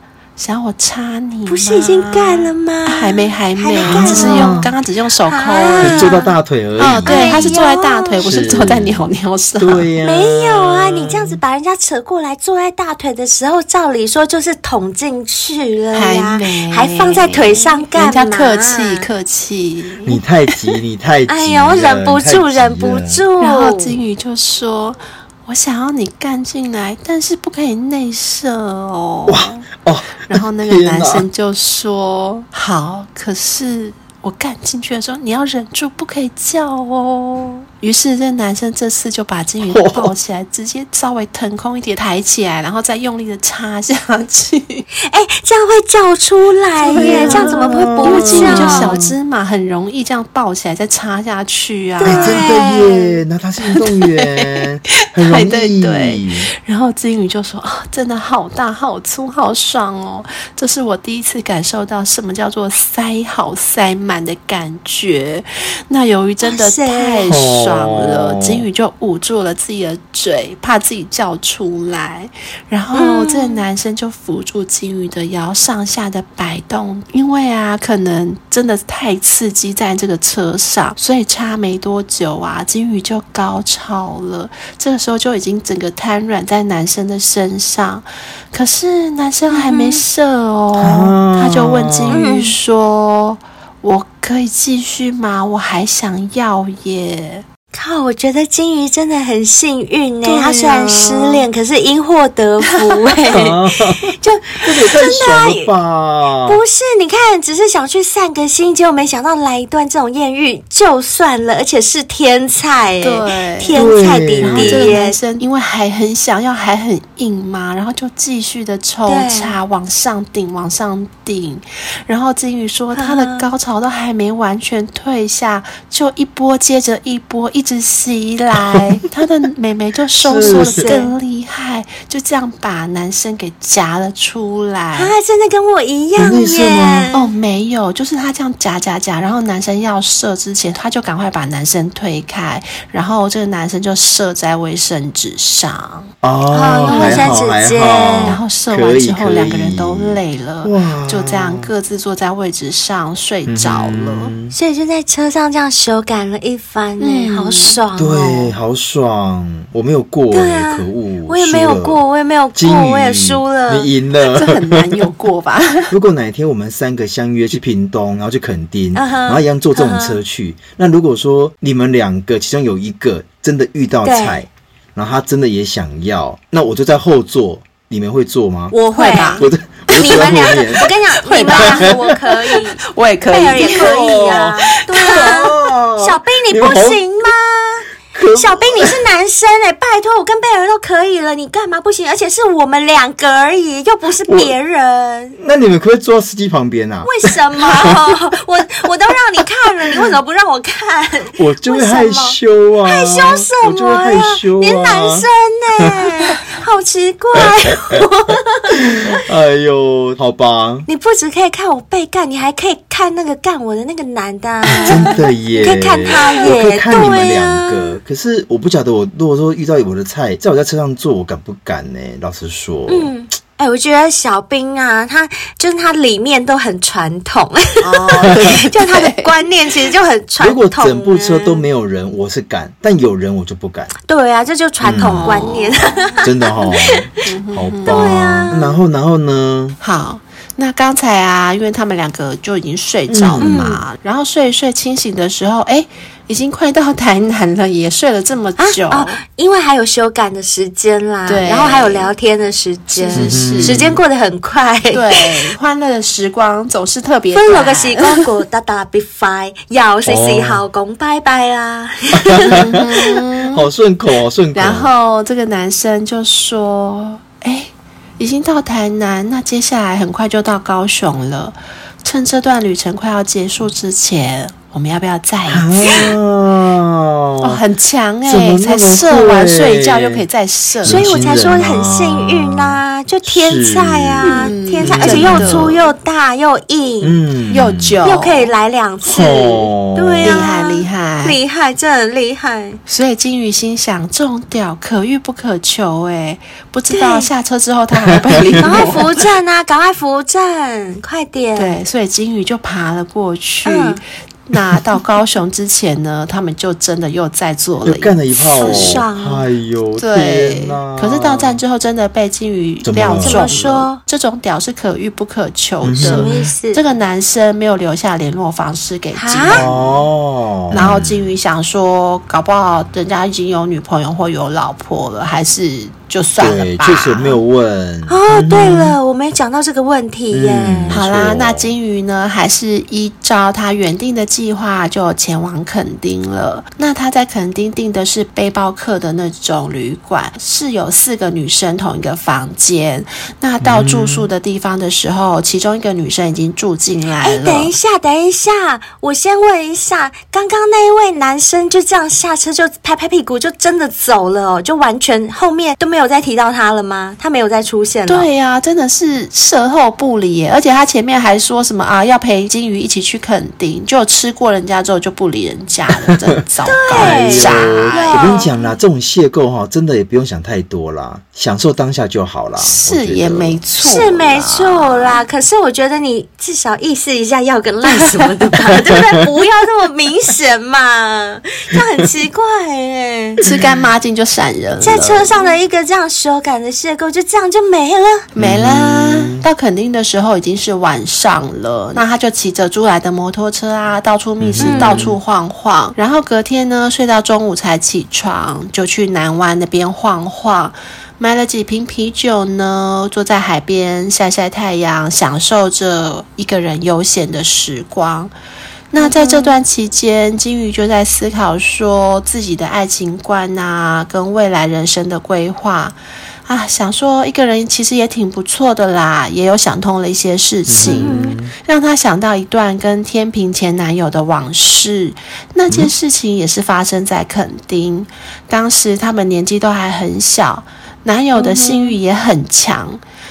想要我插你吗？”不是已经干了吗啊还没，还还没，没干啊只是用刚刚只是用手抠而已。只坐到大腿而已。哦，对，他是坐在大哎腿，呦不是是坐在鸟鸟上。对呀、没有啊，你这样子把人家扯过来，坐在大腿的时候，照理说就是捅进去了呀，还没还放在腿上干人嘛？家客气客气。你太急，你太急了。哎呀，我忍不你太急住，了忍不。哦住。然后金鱼就说：“我想要你干进来，但是不可以内射哦。”哦，然后那个天哪男生就说：“ 好，可是我干进去的时候，你要忍住，不可以叫哦。”于是这男生这次就把金鱼抱起来，直接稍微腾空一点抬起来，然后再用力的插下去。哎、这样会叫出来耶，啊这样怎么会哦不因为会金鱼叫？就小芝麻，很容易这样抱起来再插下去啊。哎，真的耶，那他是运动员，很 容易。对对然后金鱼就说：“啊，真的好大、好粗、好爽哦！这是我第一次感受到什么叫做塞好塞满的感觉。那由于真的哇塞太爽了，哦金鱼就捂住了自己的嘴，怕自己叫出来。然后这个男生就扶住金鱼的腰，上下的摆动，因为啊，可能真的太刺激在这个车上，所以差没多久啊，金鱼就高潮了。”这个时候就已经整个瘫软在男生的身上，可是男生还没射哦，啊他就问金鱼说：“我可以继续吗？我还想要耶。靠，我觉得金鱼真的很幸运呢、对啊他虽然失恋，可是因祸得福哎、 啊，就这个也太爽了哦吧！不是，你看，只是想去散个心，结果没想到来一段这种艳遇就算了，而且是天才、欸，对天才弟然后弟这个耶男，生因为还很想要，还很硬嘛，然后就继续的抽插，往上顶，往上顶。然后金鱼说，他的高潮都还没完全退下，就一波接着一波一直袭 来，他的美眉就收缩的是更厉害，就这样把男生给夹了出来啊。，真的跟我一样有内射吗耶！哦，没有，就是他这样夹夹夹，然后男生要射之前，他就赶快把男生推开，然后这个男生就射在卫生纸上，哦，用卫还生好纸还接好，然后射可完以之后哦可两个人以都累了哇，就这样各自坐在位置上睡着了。嗯所以就在车上这样修改了一番呢、嗯好爽对，哦！好爽，我没有过对啊哎，可恶，我也没输有了过，我也没有金过，鱼，我也输了。你赢这了。很难有过 吧？如果哪一天我们三个相约去屏东，然后去垦丁嗯哼然后一样坐这种车去那如果说你们两个其中有一个真的遇到对菜，然后他真的也想要，那我就在后座，你们会坐吗？我会会吧 我在我就你坐在们后两个，面。我跟你讲，你们两个我可以，我也可贝尔也可以啊，对 啊。哦小兵，你不行吗？可小兵，你是男生哎、拜托，我跟贝尔都可以了，你干嘛不行？而且是我们两个而已，又不是别人。 那你们可不可以坐到司机旁边啊？为什 么？我我都让你看了，你为什么不让我看？我就会为什么害羞啊，害害羞什啊我就么会害呀？羞啊。连男生呢、好奇怪。哎呦，好吧，你不只可以看我被干，你还可以看那个干我的那个男的、啊。 真的耶，可以看他耶我可以看你们对两啊个。可是我不晓得我，如果说遇到我的菜，在我在车上做，我敢不敢呢、老实说，嗯，哎、我觉得小兵啊，他就是他里面都很传统， 就他的观念其实就很传哦如统、啊果整部车都没有人，我是敢；但有人，我就不 敢，对啊，这就传统观念。嗯真的哈、嗯好吧。啊然后，然后呢？好，那刚才啊，因为他们两个就已经睡着了嘛，嗯然后睡一睡清醒的时候，哎，已经快到台南了，也睡了这么啊久，哦， 因为还有修改的时间啦，对然后还有聊天的时间，是是是时间过得很快。，对，欢乐的时光总是特别分短。了个时光谷，哒哒 be fine，又是时候讲拜拜啦。哦嗯好顺口哦，顺口。 然后这个男生就说：“哎，已经到台南，那接下来很快就到高雄了。趁这段旅程快要结束之前，我们要不要再一次？”哦，啊，很强哎、怎么那么才射完会睡一觉就可以再射，所以我才说年轻人很啊幸运呐、就天才啊，啊是嗯天才，嗯而且又真的粗又大又硬，嗯又久又可以来两次，哦对厉啊，害厉害厉害，真的很厉害。所以金鱼心想：这种屌可遇不可求哎、不知道对下车之后他还会不会理赶快我。扶正啊！赶快扶正，快点！对，所以金鱼就爬了过去。嗯那到高雄之前呢， 他们就真的又再做又了一干了一炮哦好爽！哦哎呦，对天哪，可是到站之后真的被金鱼怎么料了中怎么了。说这种屌是可遇不可求什的嗯么。意思？这个男生没有留下联络方式给金鱼啊，哦，然后金鱼想说，搞不好人家已经有女朋友或有老婆了，还是就算了对，吧。确实没有问。哦，对嗯了，我没讲到这个问题耶。嗯好没错啦，那金鱼呢，还是依照他原定的计划就前往垦丁了。那他在垦丁订的是背包客的那种旅馆，是有四个女生同一个房间。那到住宿的地方的时候，其中一个女生已经住进来哎，了。等一下，等一下，我先问一下，刚刚那一位男生就这样下车就拍拍屁股就真的走了哦，就完全后面都没有再提到他了吗？他没有再出现了。，对呀、真的是售后不理耶，而且他前面还说什么啊，要陪金鱼一起去垦丁，就吃过人家之后就不理人家了，真的糟 糕哎呦炸！我跟你讲啦，这种邂逅哈，真的也不用想太多啦，享受当下就好啦。我是觉得也没错，是没。错啦。可是我觉得你至少意识一下要个赖什么 的吧，对不对？不要那么明显嘛，这样很奇怪 哎。吃干抹净就闪人了，在车上的一个这样修改的邂逅，就这样就没了。没啦。到垦丁的时候已经是晚上了，那他就骑着租来的摩托车啊，到处觅食，到处晃晃。然后隔天呢，睡到中午才起床，就去南湾那边晃晃。买了几瓶啤酒呢，坐在海边晒晒太阳，享受着一个人悠闲的时光。那在这段期间，金鱼就在思考说自己的爱情观啊，跟未来人生的规划啊，想说一个人其实也挺不错的啦，也有想通了一些事嗯情，让他想到一段跟天平前男友的往事。那件事情也是发生在垦丁，当时他们年纪都还很小，男友的性欲也很强。